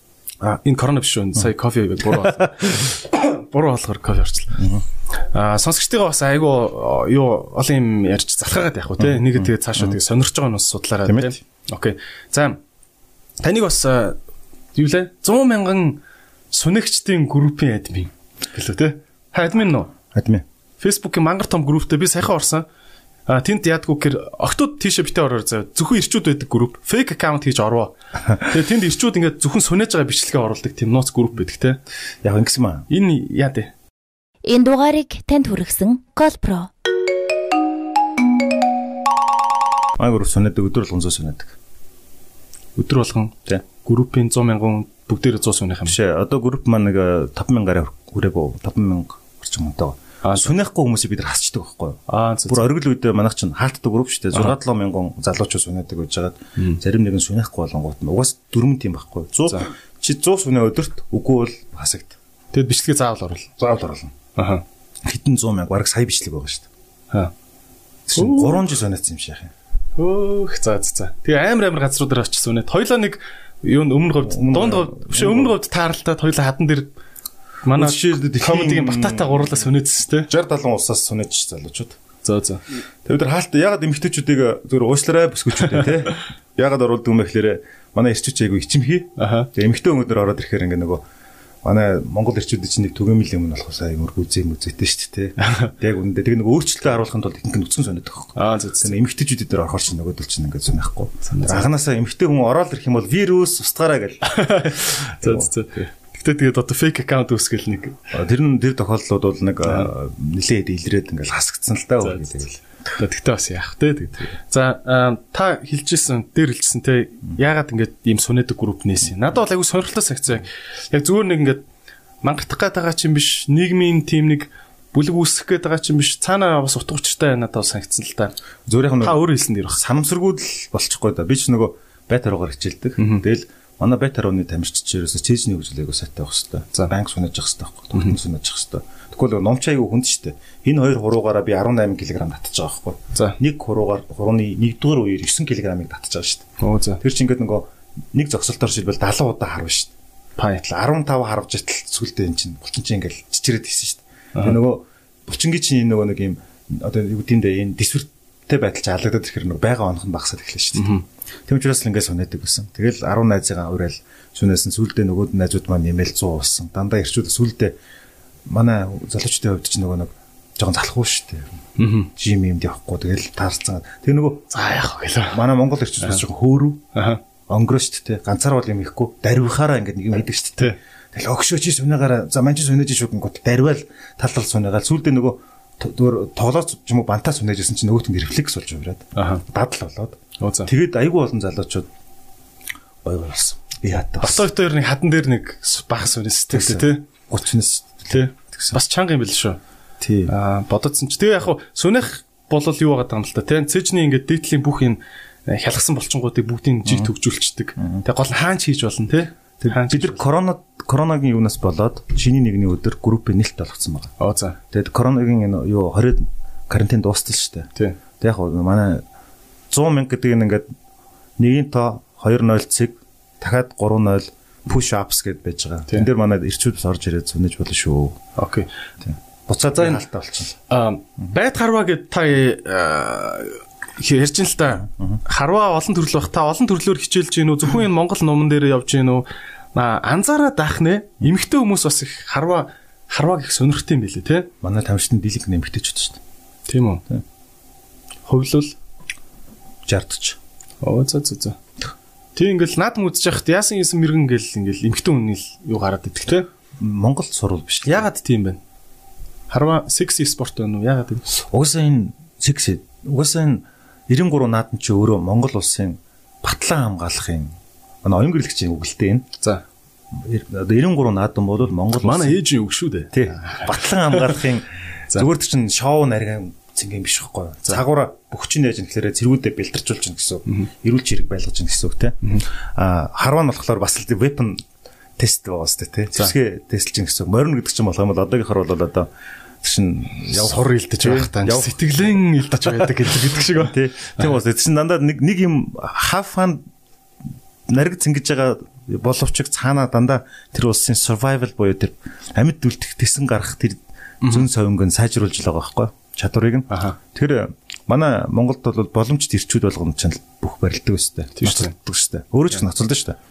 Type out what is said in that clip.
А энэ корона биш шүү. Сая кофе буруу. Буруу болохоор кофе орчлоо. А сонсогчдоо бас айгу юу олон юм ярьж залхаагаад явах уу те. Нэг тэгээ цаашаа тэгээ сонирхож байгаа нь бас судлаарай те. Окей. За таныг бас юу лээ 100 мянган Сүнэгчдийн группийн админ гэлээ те. Админ нөө? Админ. Facebook-ийн мангар том групптэй би саяхан орсон. А тэнд яадгүй гэхээр октод тийшээ битээ ороор зав. Зөвхөн ирчүүд байдаг групп. Fake account хийж орвоо. Тэгээ тэнд ирчүүд ингээд зөвхөн сунаж байгаа бичлэгээ оруулдаг тийм нууц групп байдаг те. Яг ингэсэн маа. Энэ яа дээ. Энэ дугаарыг танд хүргэсэн Colpro. Маа групп сүнэдэг өдөр болгон зөө сүнэдэг. Өдөр болгон Тий. группийн 100 мянган бүгдээрээ 100 сууных юм. Биш ээ. Одоо групп маань нэг 5000-аар хүрээгүй 5000 орчим үнэтэй. Сүнэхгүй хүмүүсийг бид нар хасчдаг байхгүй юу? Аа. Бүр оргил үед манайх чинь хаалтдаг групп шүү дээ. 6 7 мянган залуучууд сүнэдэг гэж жагаад зарим нэг нь сүнэхгүй болонгууд нь угаас дөрмөн тийм байхгүй юу? 100 чи 100 сүнэ өдөрт үгүй бол хасагд. Тэгэд бичлэгээ заавал оруулна. Заавал оруулна. Аха. Хитэн 100 мянга бараг сая бичлэг байгаа шүү дээ. Аа. Чинь 3 жил сүнэцсэн юм шиг юм. Өөх за за за. Тэгээ амар амар газруудаар очсон үнэ. Хоёлоо нэг юу өмнө говьд дунд говьд биш өмнө говьд тааралтай хоёлоо хадан дээр манай комедигийн батата гурлаа сүнэдсэн тэ. 60 70 усаас сүнэж залуучууд. За за. Тэр нар хаалт ягаад эмхтэйчүүдийг зөвөр уушлаарай бүсгүүчүүдээ те. Ягаад оруулдаг юм бэ гэхээр манай ирчүүч айгу ичимхий. Тэгээ эмхтэй өнөдөр ороод ирэхээр ингээ нөгөө манай Монгол ирчүүд чинь нэг түгээмэл юм болохоос аймар гүзээ мүзэтэй шүү дээ те. Яг үндэ тэгээ нөгөө өөрчлөлтөө харуулахын тулд ихэнх нь үтсэн сонирдог байхгүй. Аа за за. Тэгээ эмхтэйчүүд дээр орохоор чинь нөгөөдөл чинь ингээ зүнэхгүй. Анханасаа эмхтэй хүн ороод ирэх юм бол вирус устгаараа гэл. За за. Гэтэ тэгээд одоо fake account үүсгэл нэг Тэр нь тэр тохиолдлууд бол нэг нэлээд илрээд ингээл хасагдсан л та үгүй тэгэл. Тэгтээ бас яах те тэгээд. За та хэлжсэн дээр хэлжсэн те яагаад ингэж ийм сүнэдэг групп нээсэн. Надад бол айгүй сонирхолтой санагцсан. Яг зүгээр нэг ингэж мангартах гээд байгаа чинь биш нийгмийн тим нэг бүлэг үүсгэх гээд байгаа чинь биш цаанаа бас утга учиртай надад бол санагдсан л та. Зүгээр яг Та нэг өөрөө хэлсэн дэр баг. санамсаргууд л болчихгүй да. Би ч нөгөө байтаруугаар хичээлдэг. Тэгэл манай байтарууны тамирчид ч ерөөсө чэйжний хөгжлөөгөө сайтай байх хэвээр. За. банк сүнэж явах хэвээр байхгүй. Төлөв сүнэж явах хэвээр. Тэгвэл номч аягүй хүнд штэ. Энэ хоёр хуруугаараа би 18 кг татчих байгаа байхгүй. За. Нэг хуруугаар хурууны 1-р үеэр 9 кг-ыг татчих байгаа штэ. Оо за. Тэр чинь ингээд нөгөө нэг зогсолтоор шилбэл 70 удаа харна штэ. Пай. 15 харвж ятал сүлдээ эн чинь булчин чинь ингээл чичрээд хийсэн штэ. Тэгээ нөгөө булчингийн чинь энэ нөгөө нэг юм одоо юу гэмдэ энэ дисвэртэй байдал чи алагдаад ирэхээр нөгөө байга онох нь багасаад эхлэв штэ. Тэм учраас л ингээд сонедаг байсан. Тэгэл 10 найзыгаа уриал сүнэсэн сүлдээ нөгөөд найзууд маань нэмэл 100 болсон. Дандаа ирчүүд сүлдээ манай залуучдын хувьд ч нөгөө нэг жоохон залхуу шүү дээ. Аа. Жим юмд явахгүй тэгэл таарцсан. Тэг нөгөө За яах вэ гэлээ. манай монгол ирчүүд бас жоохон хөөрөв. Аха. Онгороо шүү дээ. Ганцаар бол юм ихгүй. Дарвихаараа ингээд нэг юм хийдэг шүү дээ. Тэгэл огшоо чи сүнэгаараа за манч сүнэж шүү гингот дарвал талтал сүнэгаал сүлдээ нөгөө зүгээр тоглооц ч юм уу бантаа сүнэжсэн чинь нөгөөт нь рефлекс болж. Аха. Дадал болоод. Тэгээд айгүй болон залуучууд ой болсон. Би хатаа. Босоо хоёр нэг хадан дээр нэг баг сүнэстэй тий. 30-наас Тий. Бас чанга юм бэл шүү. тий. Аа бодоцсон ч. Тэгээ яг хуу сүнэх болол юу байгаа юм л та. Тэ цэжний ингээд дээдлийн бүх юм э, хялгсан болчингуудыг бүгдийг жиг төгжүүлчихдэг. Тэгээ гол хаанч хийж болно те. Бид нар корона коронагийн юунаас болоод шиний нэгний өдөр группийн нэлт болгоцсон байгаа. Оо за. Тэгээд коронагийн энэ юу 20 карантин дуустал шүү дээ. Тий. Тэг яг манай 100 мянга гэдэг нь ингээд нэгin тоо 20 цэг дахиад 30 push ups гэд байж байгаа. Тэн дээр манай ирчүүд бас орж ирээд сүнэж болно шүү. Окей. Буцаад За, энэ- хаалтаа болчихно. Аа байд харваа гэд та э, ярьж ин л та. Харваа олон төрөл бах. Та олон төрлөөр хичээлж гин үү? Зөвхөн энэ Монгол номон дээр явж гин үү? Аа анзаараа даах нэ. Эмэгтэй хүмүүс бас их харваа харваа гэх сонирхтой юм билэ те. Манай тамирчдын дийлэнх нэмэгтэйчүүд шүү дээ. Тийм үү? Тийм. Хувлал 60 ч. Оо за за за. Тийм ингээл наадам үзэж яхад яасан юм мэрэгэн гэл ингээл эмхтэн хүний юу гараад идэх те. Монгол сурвал биш. Ягаад тийм бэ? Харва секси спорт байна уу? Ягаад? Угсаа энэ секси угсаа энэ 93 наадан чи өөрөө Монгол улсын батлан хамгаалахын манай оюун гэрлэгчийн үгэлтэй энэ. За. Одоо 93 наадан бол Монгол Манай ээжийн үг шүү дээ. тий батлан хамгаалахын зүгээр чинь шоу нарийн цэнгийн биш хэвгүй. Цагуура бөхчин яаж гэхээр зэргүүдэд бэлтэрчүүлж гин гэсэн. Эрүүл чирэг байлгаж гин гэсэн үг тий. Аа харваа нь болохоор бас л weapon тест байгаа сте тий. Зүсгээ тестлж гин гэсэн. Морин гэдэг чинь болох юм бол одоогийнхор бол одоо чинь Яв хор илдэж байх. Яв- Сэтгэлэн илдэж байдаг гэдэг шиг ба. тий. Тийм бас чинь дандаа нэг нэг юм half fun нариг цэнгэж байгаа боловч цаана дандаа тэр улсын survival буюу тэр амьд үлдэх тесэн гарах тэр зүн совинг нь сайжруулж л байгаа байхгүй чадварыг нь. Тэр манай Монголд бол боломжит ирчүүд болгоно ч бүх барилдаг өстэй. Тийм. Ноцолдог өстэй. Өөрөө ч ноцолдог шүү дээ.